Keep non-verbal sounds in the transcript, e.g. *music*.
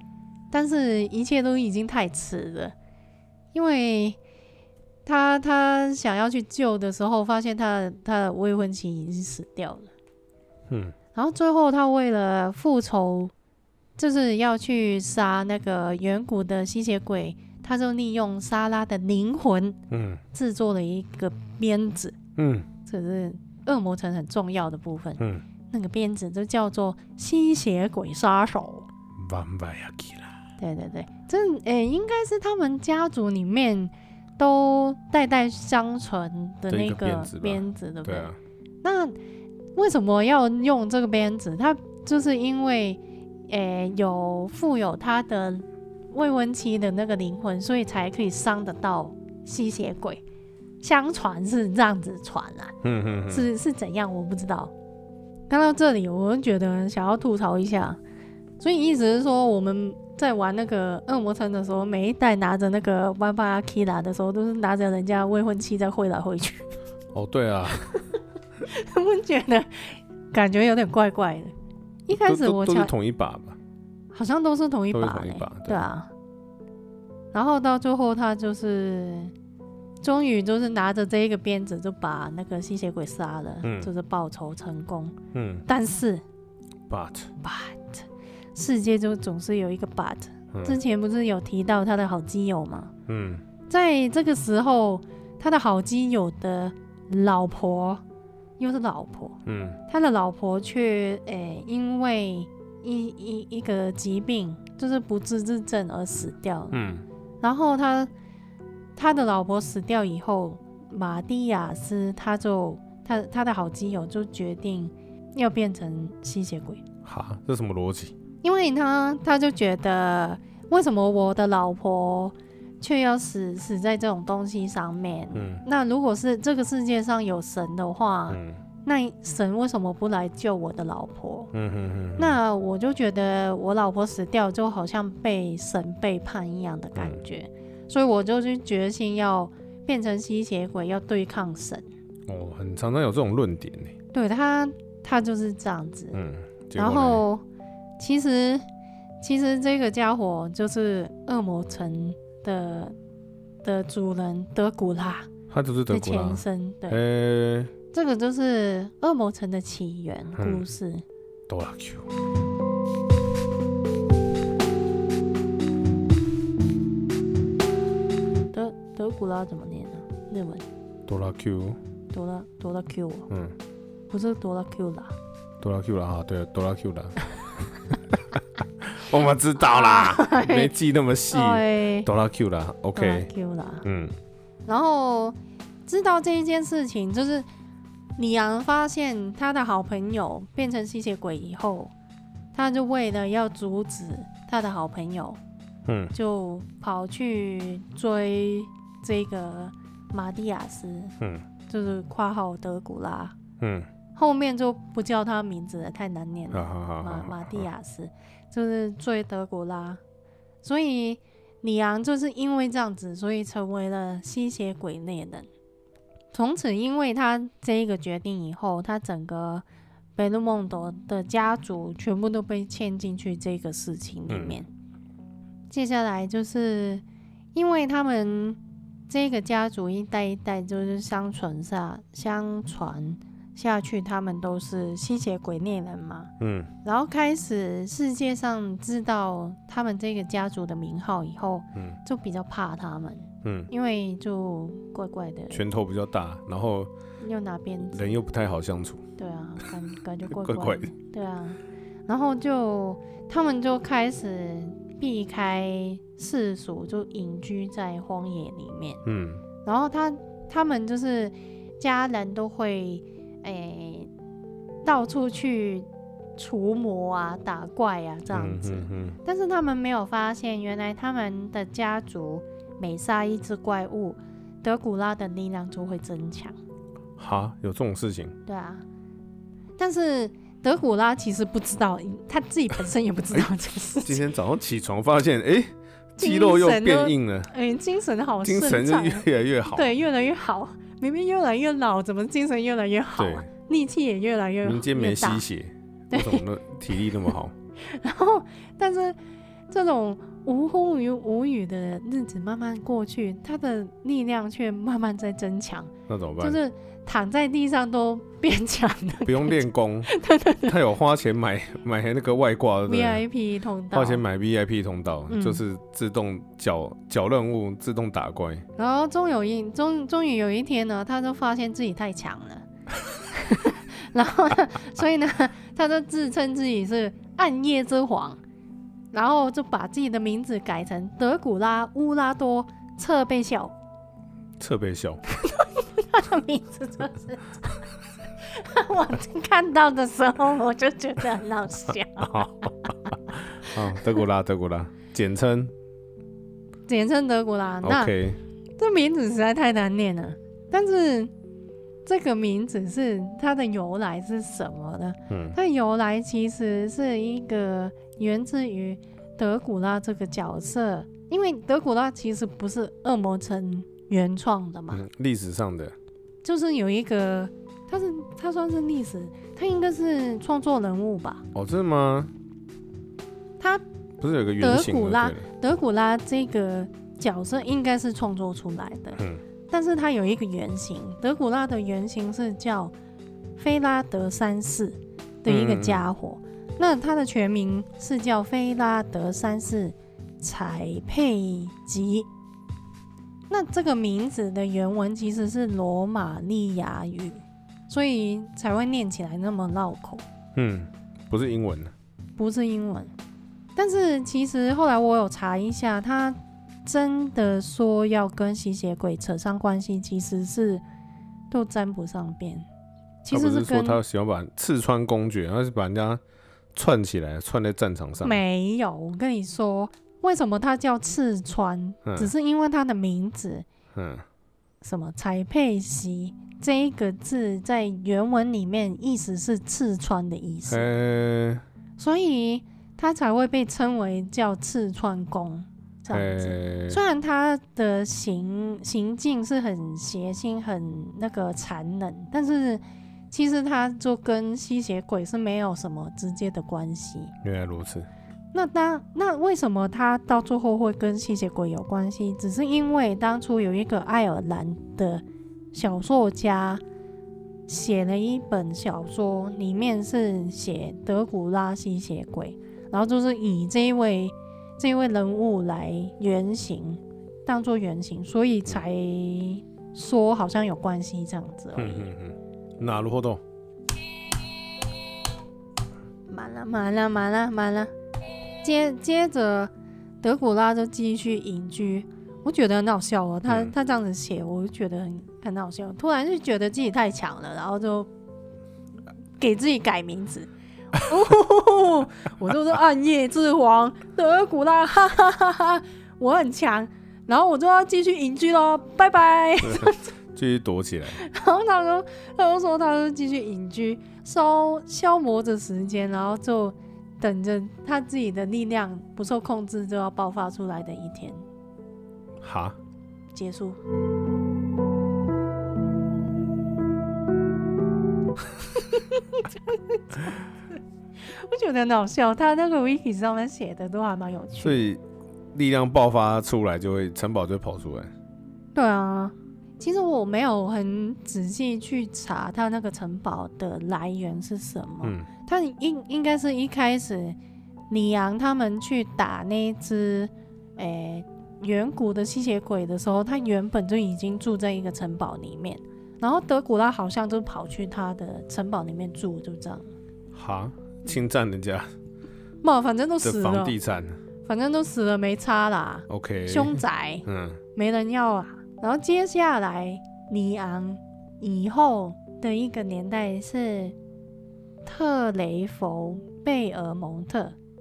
但是一切都已经太迟了，因为他他想要去救的时候，发现他的他的未婚妻已经死掉了。嗯，然后最后他为了复仇，就是要去杀那个远古的吸血鬼，他就利用莎拉的灵魂嗯制作了一个鞭子，嗯这是恶魔城很重要的部分。嗯那个鞭子就叫做吸血鬼杀手。 ，vampire killer，对对对，这呃、应该是他们家族里面都代代相传的的那一个个鞭子吧鞭子，对不对啊，那为什么要用这个鞭子？它就是因为呃有富有他的未婚妻的那个灵魂，所以才可以伤得到吸血鬼。相传是这样子传啊，嗯嗯，嗯，是是怎样，我不知道。看到这里，我就觉得想要吐槽一下，所以意思是说，我们在玩那个恶魔城的时候，每一代拿着那个 v a m p i Kira 的时候，都是拿着人家未婚妻在挥来挥去， *laughs* 哦对啊，他们觉得感觉有点怪怪的。一开都始都我都是想同一把吧，好像都是同一都是把同一嘞把对对啊。然后到最后，他就是终于就是拿着这一个鞭子，就把那个吸血鬼杀了，嗯就是报仇成功。嗯但是，but， but，世界就总是有一个 but。之嗯前不是有提到他的好基友吗？嗯，在这个时候，他的好基友的老婆，又是老婆，嗯他的老婆却诶、因为一一一个疾病，就是不治之症而死掉了。嗯然后他他的老婆死掉以后，马蒂亚斯他就他他的好基友就决定要变成吸血鬼。哈，这什么逻辑？因为他他就觉得，为什么我的老婆却要死死在这种东西上面？嗯那如果是这个世界上有神的话，嗯那神为什么不来救我的老婆？嗯嗯嗯，那我就觉得我老婆死掉就好像被神背叛一样的感嗯觉，所以我就去决心要变成吸血鬼，要对抗神。哦，很常常有这种论点呢，对他，他就是这样子。嗯，结果然嘞后其实其实这个家伙就是恶魔城的的主人德古拉他就是德的古拉哎前，身，对，诶，这个就是恶魔城的起源嗯故事。哆啦 Q，德德古拉怎么念呢、日文哆啦 Q，多拉多拉 Q，哦嗯，不是多拉 Q 啦，哆啦 Q 啦啊，对，哆啦 Q 啦， *laughs* 我们知 *laughs* 道啦，哎没记那么细，对，哆啦 Q 哦啦哎多拉，OK， Q 啦。嗯然后知道这一件事情，就是李昂发现他的好朋友变成吸血鬼以后，他就为了要阻止他的好朋友，嗯，就跑去追这个马蒂亚斯，嗯，就是括号德古拉，嗯，后面就不叫他名字了，太难念了。好好好马好，马蒂亚斯，就是追德古拉，所以里昂就是因为这样子，所以成为了吸血鬼猎人。从此，因为他这一个决定以后，他整个贝鲁蒙多的家族全部都被嵌进去这个事情里面。接下来就是因为他们这个家族一代一代就是相传下相传下去，他们都是吸血鬼猎人嘛。嗯然后开始世界上知道他们这个家族的名号以后，嗯就比较怕他们，嗯，因为就怪怪的，拳头比较大，然后又拿鞭子，人又不太好相处，对啊，感感觉怪怪怪的，对啊，然后就他们就开始避开世俗，就隐居在荒野里面。嗯然后他他们就是家人都会诶、到处去除魔啊、打怪啊这样子。嗯嗯但是他们没有发现，原来他们的家族每杀一只怪物，德古拉的力量就会增强。嗯，哈，有这种事情，对啊，但是德古拉其实不知道，他自己本身也不知道这个事情。今天早上起床发现，哎，肌肉又变硬了，哎、精神好精顺神就畅啊，越来越好，对，越来越好。明明越来越老，怎么精神越来越好啊？对，力气也越来越民间没越大吸血，为什么那体力那么 *laughs* 好？然后，但是这种无风于无雨的日子慢慢过去，他的力量却慢慢在增强，那怎么就办？是躺在地上都变强了。不用练 *laughs* 功，他有花钱买买那个外挂，对不对？ VIP 通道花，钱买 VIP 通道，嗯就是自动缴缴任务，自动打怪。然后终有一终终于有一天呢，他就发现自己太强了， *laughs* 然后呢，所以呢，他就自称自己是暗夜之皇，然后就把自己的名字改成德古拉乌拉多侧背小特别小，他的名字就是 *laughs* 这样子。我看到的时候，我就觉得很好笑。啊，德古拉，德古拉，简称简称德古拉，那 OK，这名字实在太难念了。但是这个名字是它的由来是什么呢？嗯它的由来其实是一个源自于德古拉这个角色，因为德古拉其实不是恶魔城原创的嘛，嗯，历史上的，就是有一个，他是他算是历史，他应该是创作人物吧。哦，真的吗？他不是有个原型德古拉就对了德古拉这个角色应该是创作出来的，嗯但是它有一个原型，德古拉的原型是叫菲拉德三世的一个家伙，那他的全名是叫菲拉德三世采佩吉。那这个名字的原文其实是罗马利亚语，所以才会念起来那么绕口。嗯，不是英文的，不是英文。但是其实后来我有查一下，他真的说要跟吸血鬼扯上关系，其实是都沾不上边。其他实不是说跟他喜欢把刺穿公爵，他是把人家串起来，串在战场上。没有。我跟你说，为什么他叫赤川？嗯只是因为他的名字嗯什么柴佩西这一个字在原文里面意思是赤川的意思，嘿，所以他才会被称为叫赤川公这样子。嘿，虽然他的行行径是很邪性、很那个残忍，但是其实他就跟吸血鬼是没有什么直接的关系。原来如此。那当那为什么他到最后会跟吸血鬼有关系？只是因为当初有一个爱尔兰的小作家写了一本小说，里面是写德古拉吸血鬼，然后就是以这一位这一位人物来原型，当做原型，所以才说好像有关系这样子而已嗯。嗯嗯，哪路活动？ *laughs* 满了，满了，满了，满了。接接着，德古拉就继续隐居，我觉得很好笑哦。他、嗯他这样子写，我就觉得很很好笑。突然就觉得自己太强了，然后就给自己改名字。哦，我就是暗夜之皇德古拉，哈哈哈哈，我很强。然后我就要继续隐居喽，拜拜。继续躲起来。然后他说，他就说，他就继续隐居，消消磨着时间，然后就等着他自己的力量不受控制就要爆发出来的一天哈，嗯结束。我觉得很好笑，他那个 wiki 上面写的都还蛮有所趣。以力量爆发出来就会城堡就会跑出来。哦对啊，其实我没有很仔细去查他那个城堡的来源是什么。嗯他应应该是一开始李阳他们去打那只诶、远古的吸血鬼的时候，他原本就已经住在一个城堡里面，然后德古拉好像就跑去他的城堡里面住，就这样。哈，侵占人家嘛，反正都死的房了，地产反正都死了，没差啦。 ，OK，凶宅嗯没人要啊。然后接下来李昂以后的一个年代是特雷弗贝尔蒙特，